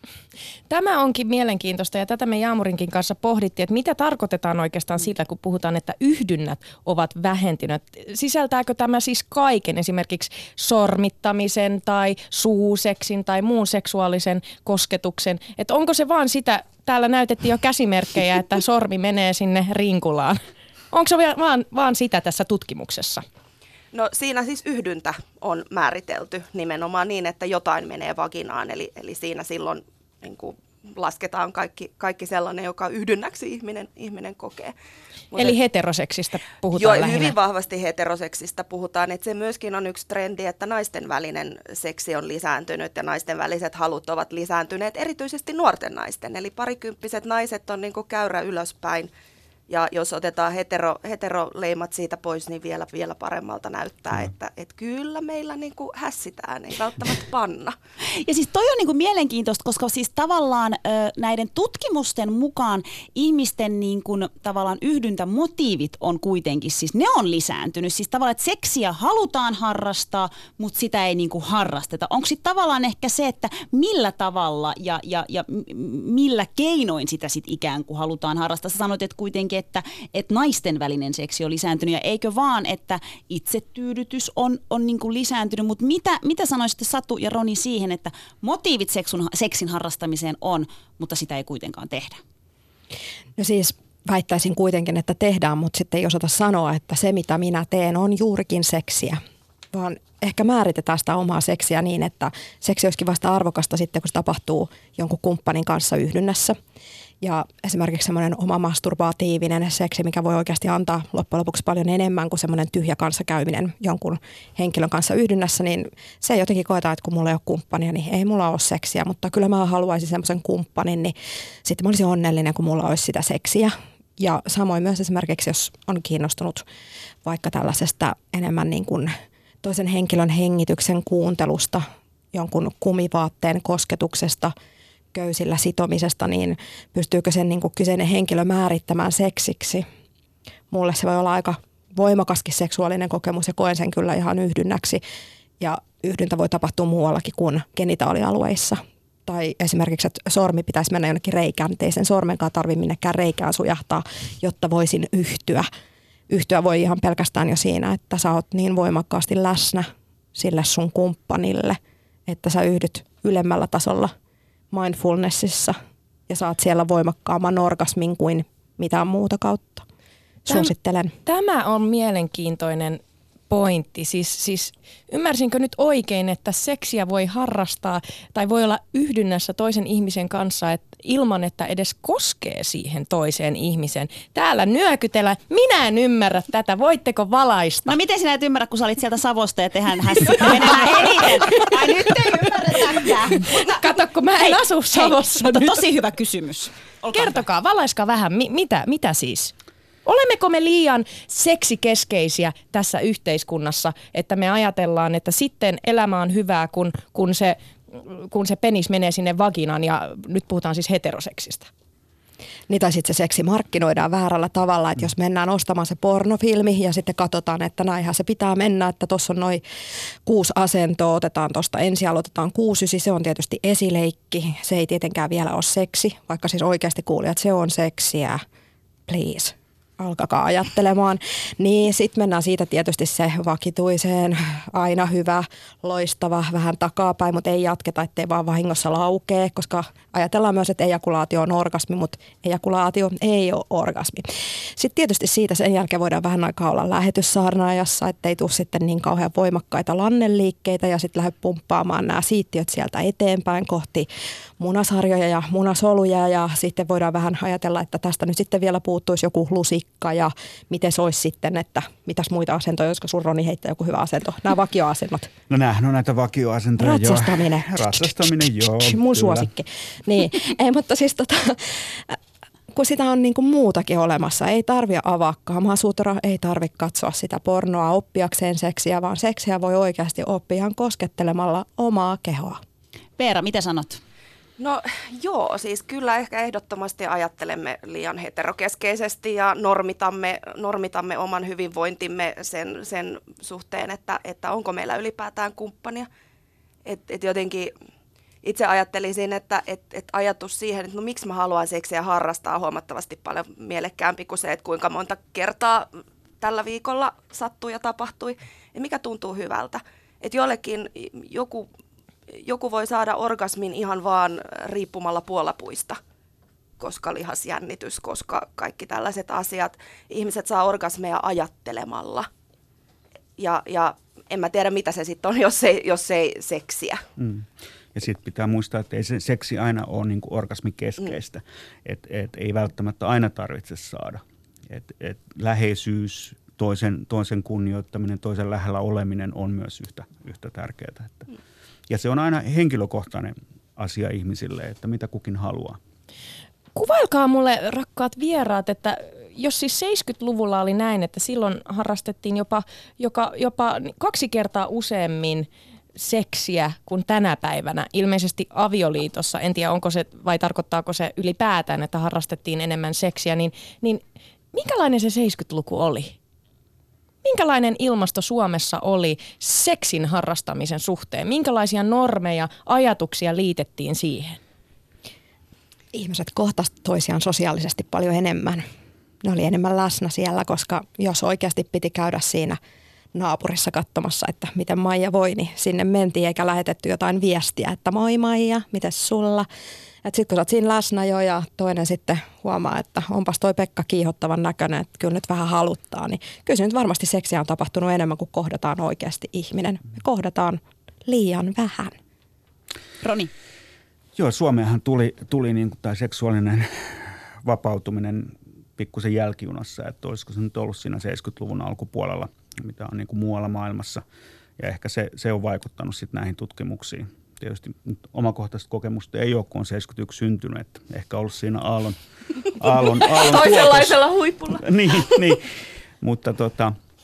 Tämä onkin mielenkiintoista ja tätä me Jaamurinkin kanssa pohdittiin, että mitä tarkoitetaan oikeastaan sillä, kun puhutaan, että yhdynnät ovat vähentyneet. Sisältääkö tämä siis kaiken, esimerkiksi sormittamisen tai suuseksin tai muun seksuaalisen kosketuksen? Että onko se vaan sitä, täällä näytettiin jo käsimerkkejä, että sormi menee sinne rinkulaan. Onko se vaan, vaan sitä tässä tutkimuksessa? No siinä siis yhdyntä on määritelty nimenomaan niin, että jotain menee vaginaan, eli, eli siinä silloin niin kuin lasketaan kaikki, kaikki sellainen, joka yhdynnäksi ihminen, ihminen kokee. Mut Eli et- heteroseksistä puhutaan Joo, lähinnä. hyvin vahvasti heteroseksista puhutaan, että se myöskin on yksi trendi, että naisten välinen seksi on lisääntynyt ja naisten väliset halut ovat lisääntyneet, erityisesti nuorten naisten. Eli parikymppiset naiset on niin kuin käyrä ylöspäin ja jos otetaan hetero, heteroleimat siitä pois, niin vielä, vielä paremmalta näyttää, että, että kyllä meillä niin kuin hässitään, ei välttämättä panna. Ja siis toi on niinku mielenkiintoista, koska siis tavallaan ö, näiden tutkimusten mukaan ihmisten niinku, tavallaan yhdyntämotiivit on kuitenkin, siis ne on lisääntynyt. Siis tavallaan, että seksiä halutaan harrastaa, mutta sitä ei niinku harrasteta. Onko sitten tavallaan ehkä se, että millä tavalla ja, ja, ja millä keinoin sitä sitten ikään kuin halutaan harrastaa? Sä sanoit, että kuitenkin, että, että naisten välinen seksi on lisääntynyt ja eikö vaan, että itsetyydytys on, on niinku lisääntynyt, mutta mitä, mitä sanoisitte Satu ja Roni siihen, että motiivit seksun, seksin harrastamiseen on, mutta sitä ei kuitenkaan tehdä? No siis väittäisin kuitenkin, että tehdään, mutta sitten ei osata sanoa, että se mitä minä teen on juurikin seksiä. vaan ehkä määritetään sitä omaa seksiä niin, että seksi olisikin vasta arvokasta sitten, kun se tapahtuu jonkun kumppanin kanssa yhdynnässä. Ja esimerkiksi semmoinen oma masturbaatiivinen seksi, mikä voi oikeasti antaa loppujen lopuksi paljon enemmän kuin semmoinen tyhjä kanssakäyminen jonkun henkilön kanssa yhdynnässä, niin se jotenkin koetaan, että kun mulla ei ole kumppania, niin ei mulla ole seksiä, mutta kyllä mä haluaisin semmoisen kumppanin, niin sitten mä olisin onnellinen, kun mulla olisi sitä seksiä. Ja samoin myös esimerkiksi, jos on kiinnostunut vaikka tällaisesta enemmän niin kuin toisen henkilön hengityksen kuuntelusta, jonkun kumivaatteen kosketuksesta – köysillä sitomisesta, niin pystyykö sen niin kuin kyseinen henkilö määrittämään seksiksi. Mulle se voi olla aika voimakaskin seksuaalinen kokemus ja koen sen kyllä ihan yhdynnäksi. Ja yhdyntä voi tapahtua muuallakin kuin genitaalialueissa. Tai esimerkiksi, että sormi pitäisi mennä jonnekin reikään, niin ei sen sormenkaan tarvitse minnekään reikään sujahtaa, jotta voisin yhtyä. Yhtyä voi ihan pelkästään jo siinä, että sä oot niin voimakkaasti läsnä sille sun kumppanille, että sä yhdyt ylemmällä tasolla – mindfulnessissa ja saat siellä voimakkaamman orgasmin kuin mitään muuta kautta. Suosittelen. Tämä on mielenkiintoinen pointti. Siis, siis ymmärsinkö nyt oikein, että seksiä voi harrastaa tai voi olla yhdynnässä toisen ihmisen kanssa että ilman, että edes koskee siihen toiseen ihmiseen. Täällä nyökytellä. Minä en ymmärrä tätä. Voitteko valaista? No miten sinä et ymmärrä, kun sä olit sieltä Savosta ja tehdään hässä Ai nyt ei ymmärretäkään. Kato, kun mä en hei, asu Savossa. Hei, tosi hyvä kysymys. Olkaa Kertokaa, valaiskaa vähän. Mi- mitä, mitä siis? Olemmeko me liian seksikeskeisiä tässä yhteiskunnassa, että me ajatellaan, että sitten elämä on hyvää, kun, kun, se, kun se penis menee sinne vaginaan ja nyt puhutaan siis heteroseksistä? Niin tai sitten se seksi markkinoidaan väärällä tavalla, että jos mennään ostamaan se pornofilmi ja sitten katsotaan, että näinhän se pitää mennä, että tuossa on noin kuusi asentoa, otetaan tuosta ensin aloitetaan kuusi, se on tietysti esileikki, se ei tietenkään vielä ole seksi, vaikka siis oikeasti kuulijat, se on seksiä, please alkakaa ajattelemaan. Niin sitten mennään siitä tietysti se vakituiseen, aina hyvä, loistava, vähän takapäin, mutta ei jatketa, ettei vaan vahingossa laukee, koska ajatellaan myös, että ejakulaatio on orgasmi, mutta ejakulaatio ei ole orgasmi. Sitten tietysti siitä sen jälkeen voidaan vähän aikaa olla lähetyssaarnaajassa, ettei tule sitten niin kauhean voimakkaita lanneliikkeitä ja sitten lähde pumppaamaan nämä siittiöt sieltä eteenpäin kohti munasarjoja ja munasoluja ja sitten voidaan vähän ajatella, että tästä nyt sitten vielä puuttuisi joku lusikka ja miten se olisi sitten, että mitäs muita asentoja, joska sun Roni heittää joku hyvä asento. Nämä vakioasennot. No nämähän on näitä vakioasentoja. Ratsastaminen. Joo. Ratsastaminen, joo. Mun suosikki. Niin, ei, mutta siis tota, kun sitä on niin kuin muutakin olemassa. Ei tarvitse avaa kamasutra, ei tarvitse katsoa sitä pornoa oppiakseen seksiä, vaan seksiä voi oikeasti oppia ihan koskettelemalla omaa kehoa. Peera, mitä sanot? No joo, siis kyllä ehkä ehdottomasti ajattelemme liian heterokeskeisesti ja normitamme, normitamme oman hyvinvointimme sen, sen suhteen, että, että onko meillä ylipäätään kumppania. Et, et jotenkin itse ajattelisin, että et, et ajatus siihen, että no miksi mä haluan seksiä harrastaa huomattavasti paljon mielekkäämpi kuin se, että kuinka monta kertaa tällä viikolla sattui ja tapahtui ja mikä tuntuu hyvältä. Että jollekin joku joku voi saada orgasmin ihan vaan riippumalla puolapuista, koska lihasjännitys, koska kaikki tällaiset asiat. Ihmiset saa orgasmeja ajattelemalla. Ja, ja en mä tiedä, mitä se sitten on, jos ei, jos ei seksiä. Mm. Ja sitten pitää muistaa, että ei se seksi aina ole niin orgasmikeskeistä. Mm. Että et ei välttämättä aina tarvitse saada. Et, et läheisyys, toisen, toisen kunnioittaminen, toisen lähellä oleminen on myös yhtä, yhtä tärkeää. Että. Mm. Ja se on aina henkilökohtainen asia ihmisille, että mitä kukin haluaa. Kuvailkaa mulle, rakkaat vieraat, että jos siis 70-luvulla oli näin, että silloin harrastettiin jopa, joka, jopa kaksi kertaa useammin seksiä kuin tänä päivänä, ilmeisesti avioliitossa, en tiedä onko se vai tarkoittaako se ylipäätään, että harrastettiin enemmän seksiä, niin, niin minkälainen se 70-luku oli? Minkälainen ilmasto Suomessa oli seksin harrastamisen suhteen? Minkälaisia normeja, ajatuksia liitettiin siihen? Ihmiset kohtasivat toisiaan sosiaalisesti paljon enemmän. Ne oli enemmän läsnä siellä, koska jos oikeasti piti käydä siinä naapurissa katsomassa, että miten Maija voi, niin sinne mentiin eikä lähetetty jotain viestiä, että moi Maija, miten sulla? Sitten kun sä oot siinä läsnä jo ja toinen sitten huomaa, että onpas toi Pekka kiihottavan näköinen, että kyllä nyt vähän haluttaa, niin kyllä se nyt varmasti seksiä on tapahtunut enemmän kuin kohdataan oikeasti ihminen. Me kohdataan liian vähän. Roni. Joo, Suomeenhan tuli, tuli niin kuin tämä seksuaalinen vapautuminen pikkusen jälkijunassa, että olisiko se nyt ollut siinä 70-luvun alkupuolella, mitä on niin kuin muualla maailmassa. Ja ehkä se, se on vaikuttanut sitten näihin tutkimuksiin. Tietysti nyt omakohtaista kokemusta ei ole, kun on 71 syntynyt, että ehkä ollut siinä aallon, aallon, aallon Toisenlaisella huipulla. niin, niin, mutta tota,